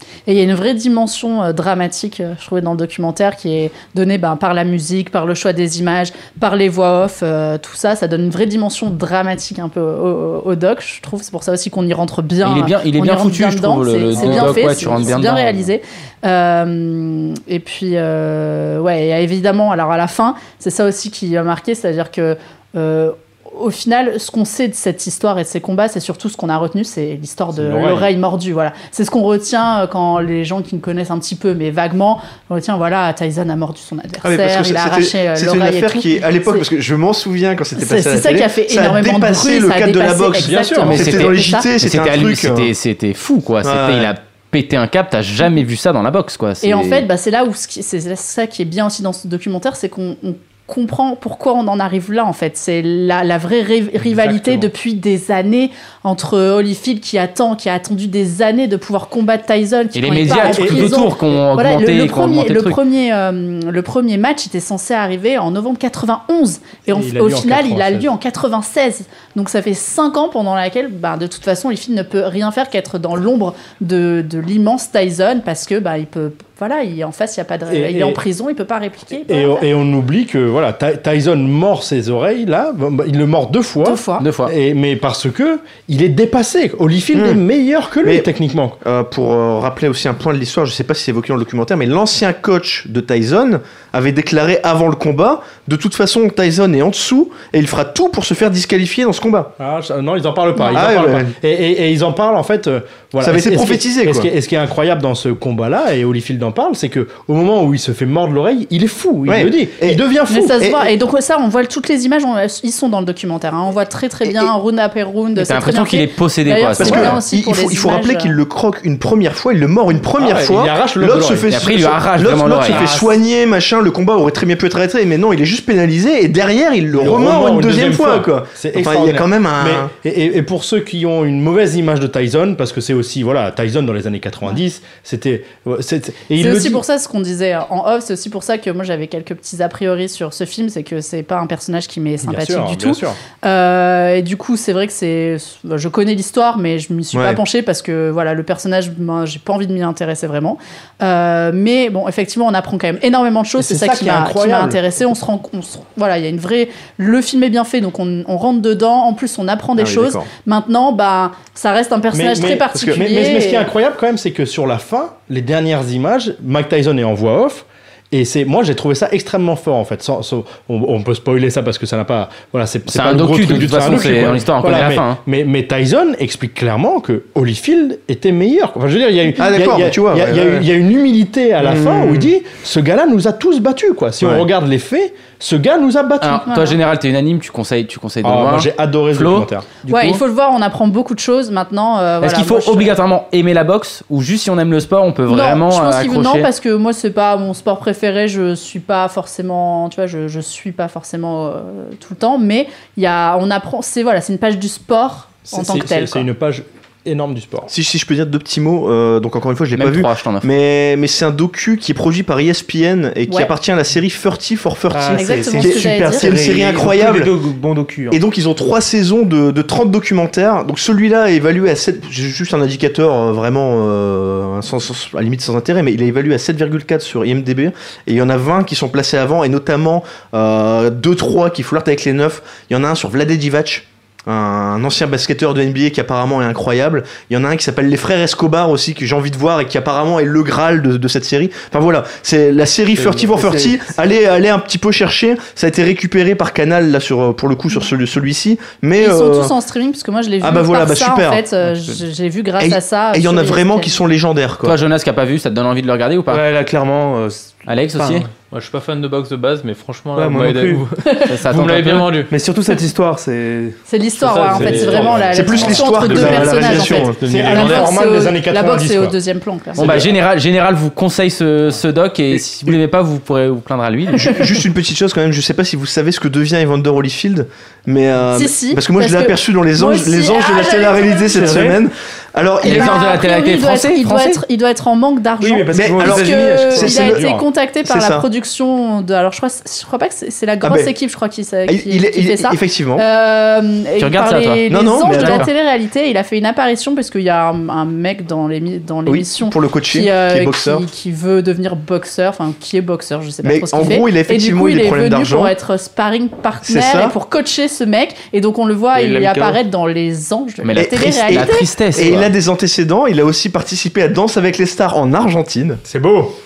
Et il y a une vraie dimension euh, dramatique, euh, je trouvais, dans le documentaire, qui est donnée ben, par la musique, par le choix des images, par les voix off, euh, tout ça. Ça donne une vraie dimension dramatique un peu au, au- au doc, je trouve. C'est pour ça aussi qu'on y rentre bien. euh, Il est bien- il est on y bien rentre foutu, je dedans. trouve, le- C'est- le C'est bien doc, fait, ouais, tu c'est rentres bien c'est bien dedans. réalisé. Euh, et puis, euh, ouais, et évidemment, alors à la fin, c'est ça aussi qui a marqué, c'est-à-dire que. euh, au final, ce qu'on sait de cette histoire et de ces combats, c'est surtout ce qu'on a retenu, c'est l'histoire de C'est l'oreille. l'oreille mordue. Voilà, c'est ce qu'on retient euh, quand les gens qui ne connaissent un petit peu, mais vaguement, on retient voilà, Tyson a mordu son Ah mais adversaire, parce que il a c'était- arraché euh, C'était une l'oreille et affaire tout. qui, est- à l'époque, C'est- parce que je m'en souviens quand c'était C'est passé à la c'est ça télé, qui a fait ça a énormément de dépassé bruit, le ça a cadre de la dépassé, boxe. Bien sûr, mais C'était c'était- dans les c'est ça. JT, Mais c'était C'était un hallu- truc. c'était- euh, c'était fou quoi. C'était- ouais. Il a pété un cap, t'as jamais vu ça dans la boxe quoi. C'est- Et en fait, bah, c'est là où ce qui- c'est ça qui est bien aussi dans ce documentaire, c'est qu'on on comprend pourquoi on en arrive là en fait. C'est la, la vraie ri- rivalité Exactement. depuis des années entre Holyfield qui attend, qui a attendu des années de pouvoir combattre Tyson, qui et les quand il médias part en tout prison, autour qui ont Voilà, augmenté, le, le qui ont premier, augmenté le le, truc. premier, euh, le premier match était censé arriver en novembre 91 et, en- il a au lieu en final il a 96. lieu en 96 donc ça fait 5 ans pendant laquelle bah, de toute façon les films ne peut rien faire qu'être dans l'ombre de, de l'immense Tyson parce que bah, il peut voilà, il, en face, il y a pas de, Et- il est et- en prison, il peut pas répliquer. Et, on- et on oublie que voilà, Ty- Tyson mord ses oreilles là, Bon, bah, il le mord deux fois. Deux fois. Deux fois. Et, mais parce que il est dépassé. Holyfield Hmm. est meilleur que lui Mais- techniquement. Euh, pour euh, rappeler aussi un point de l'histoire, je sais pas si c'est évoqué dans le documentaire, mais l'ancien coach de Tyson avait déclaré avant le combat, de toute façon Tyson est en dessous et il fera tout pour se faire disqualifier dans ce combat. Ah, je- non, ils en parlent pas. ils en Ah, parlent ouais. pas. Et, et- et ils en parlent en fait. euh, voilà. Ça avait Et- été et ce qui- prophétisé, et quoi. ce, qui, est- et ce qui est incroyable dans ce combat-là, et Holyfield en parle, c'est que au moment où il se fait mordre l'oreille, il est fou. Il Ouais. le dit. Et- il devient Mais fou. ça se Et- voit. Et donc ça, on voit toutes les images, on- ils sont dans le documentaire. hein. On voit très très Et- bien, et- round après round. T'as c'est très l'impression bien qu'il fait. est possédé D'ailleurs, quoi. à ce Parce que moment-là. Voilà aussi il, il pour faut, les il faut rappeler images. qu'il le croque une première fois, il le mord une première Ah ouais, fois. il arrache le L'autre bras se de fait, l'oreille. Et après, il lui arrache l'autre- vraiment l'autre se l'oreille. fait soigner, machin. Le combat aurait très bien pu être arrêté, mais non, il est juste pénalisé et derrière il le Il le remord une deuxième, fois. quoi. C'est Enfin, il y a extraordinaire. quand même un. Mais- et, et- et pour ceux qui ont une mauvaise image de Tyson, parce que c'est aussi, voilà, Tyson dans les années 90, c'était. c'est- et il C'est le aussi dit. pour ça ce qu'on disait en off, c'est aussi pour ça que moi j'avais quelques petits a priori sur ce film, c'est que c'est pas un personnage qui m'est Bien sympathique sûr, du bien tout. sûr. Euh, et du coup, c'est vrai que c'est, je connais l'histoire, mais je m'y suis Ouais. pas penchée parce que voilà, le personnage, moi, j'ai pas envie de m'y intéresser vraiment. Euh, mais bon, effectivement, on apprend quand même énormément de choses. Et c'est C'est ça, ça qui qui est m'a, qui m'a incroyable. intéressé. On se rend, on se- voilà, il y a une vraie. Le film est bien fait, donc on, on rentre dedans. En plus, on apprend des Ah oui, choses. d'accord. Maintenant, bah, ça reste un personnage très parce que- particulier. mais- mais- mais ce qui est et- incroyable quand même, c'est que sur la fin, les dernières images, Mike Tyson est en voix off. Et c'est moi j'ai trouvé ça extrêmement fort en fait. Sans, sans- on, on peut spoiler ça parce que ça n'a pas voilà c'est C'est pas un le gros docu, de truc toute du- un façon, docu, c'est quoi. dans l'histoire, on Voilà, connaît la mais, fin, hein. mais, mais Tyson explique clairement que Holyfield était meilleur. Enfin je veux dire il y a une Ah, il y a- d'accord, il y a- tu vois, il y a- ouais, il y a ouais. une- il y a une humilité à la Hmm. fin où il dit ce gars-là nous a tous battus quoi. Si Ouais. on regarde les faits, ce gars nous a battus. Alors, toi, général, t'es unanime, tu conseilles, tu conseilles de Ah, le moi voir. j'ai adoré ce Flo documentaire. Du ouais, coup, il faut le voir. On apprend beaucoup de choses maintenant. euh, Est-ce voilà, qu'il moi, faut je- obligatoirement aimer la boxe ou juste si on aime le sport, on peut vraiment non, je pense euh, qu'il- accrocher non, parce que moi c'est pas mon sport préféré je suis pas forcément tu vois je, je suis pas forcément euh, tout le temps mais il y a on apprend c'est voilà c'est une page du sport en C'est- tant que c'est- telle C'est quoi. une page énorme du sport. Si, si je peux dire deux petits mots, euh, donc encore une fois, je l'ai Même pas vu. trois, je t'en offre. Mais, mais c'est un docu qui est produit par E ESPN et qui Ouais. appartient à la série 30 for 30. Ah, c'est- exactement c'est ce que j'allais super dire. C'est une série incroyable. Tous les deux bons docu. hein. Et donc ils ont trois saisons de, de 30 documentaires. Donc celui-là est évalué à 7... J'ai juste un indicateur euh, vraiment euh, sans, sans- à la limite sans intérêt, mais il est évalué à 7,4 sur IMDB. Et il y en a 20 qui sont placés avant, et notamment euh, 2-3 qui flirtent avec les 9. Il y en a un sur Vlade Divac. Un ancien basketteur de NBA qui apparemment est incroyable. Il y en a un qui s'appelle Les Frères Escobar aussi, que j'ai envie de voir et qui apparemment est le Graal de, de cette série. Enfin voilà, c'est la série 30 for 30. Allez, allez un petit peu chercher. Ça a été récupéré par Canal là sur, euh, pour le coup sur celui- celui-ci. mais ils sont euh, tous en streaming parce que moi je l'ai vu Ah bah voilà, par bah ça, super. en fait euh, je- j'ai vu grâce à ça et il y en sur a vraiment ESPN. qui sont légendaires quoi. Toi, Jonas, qui a pas vu, ça te donne envie de le regarder ou pas Ouais, là, clairement. euh, c'est- Alex aussi Enfin, Moi, je suis pas fan de boxe de base, mais franchement, Ouais, là, moi vous non m'avez- plus. vous- Ça- ça vous tente me l'avez un peu. bien vendu. Mais surtout cette histoire, c'est. c'est l'histoire C'est ça, ouais, en c'est- fait c'est vraiment la, la C'est plus tension entre l'histoire de deux la, la personnages en fait réalisation. hein. C'est La à la boxe, normale c'est au- des années 90. la boxe est au quoi. deuxième plan clairement. Bon bah général, général vous conseille ce, ce doc et si vous l'aimez pas, vous pourrez vous plaindre à lui. Ju- Juste une petite chose quand même, je sais pas si vous savez ce que devient Evander Holyfield, mais euh, Si, si, parce que moi parce je l'ai que aperçu dans les moi anges, aussi- les anges Ah, de la j'avais télé-réalité cette C'est vrai semaine. Alors Et il les est- gens de la Bah, A priori, télé-réalité il doit être- français, il doit français être- il doit être en manque d'argent Oui, mais parce Mais qu'ils vont aux alors Parce États-Unis, à c'est- chaque que fois. il c'est a le- été contacté par c'est la ça. production de. Alors je crois, je crois pas que c'est c'est la Ah grosse ben, équipe, je crois, qui, sa- qui, il- il est- qui il fait est- ça. effectivement. Euh, et Tu regardes par ça, toi les, Non, les non, mais anges de la attends. télé-réalité, il a fait une apparition parce qu'il y a un, un mec dans l'émi- dans oui, l'émission pour le coacher, qui, euh, qui est boxeur. qui- qui veut devenir boxeur, enfin qui est boxeur, je sais pas Mais trop ce en qu'il fait. gros, il a effectivement et eu du coup, des il problèmes est venu d'argent. pour être sparring partner C'est ça. et pour coacher ce mec. Et donc on le voit, Et il il, l'a mis apparaît dans les anges de Mais la la télé-réalité. La tristesse. Et quoi. il a des antécédents, il a aussi participé à Danse avec les stars en Argentine. C'est beau.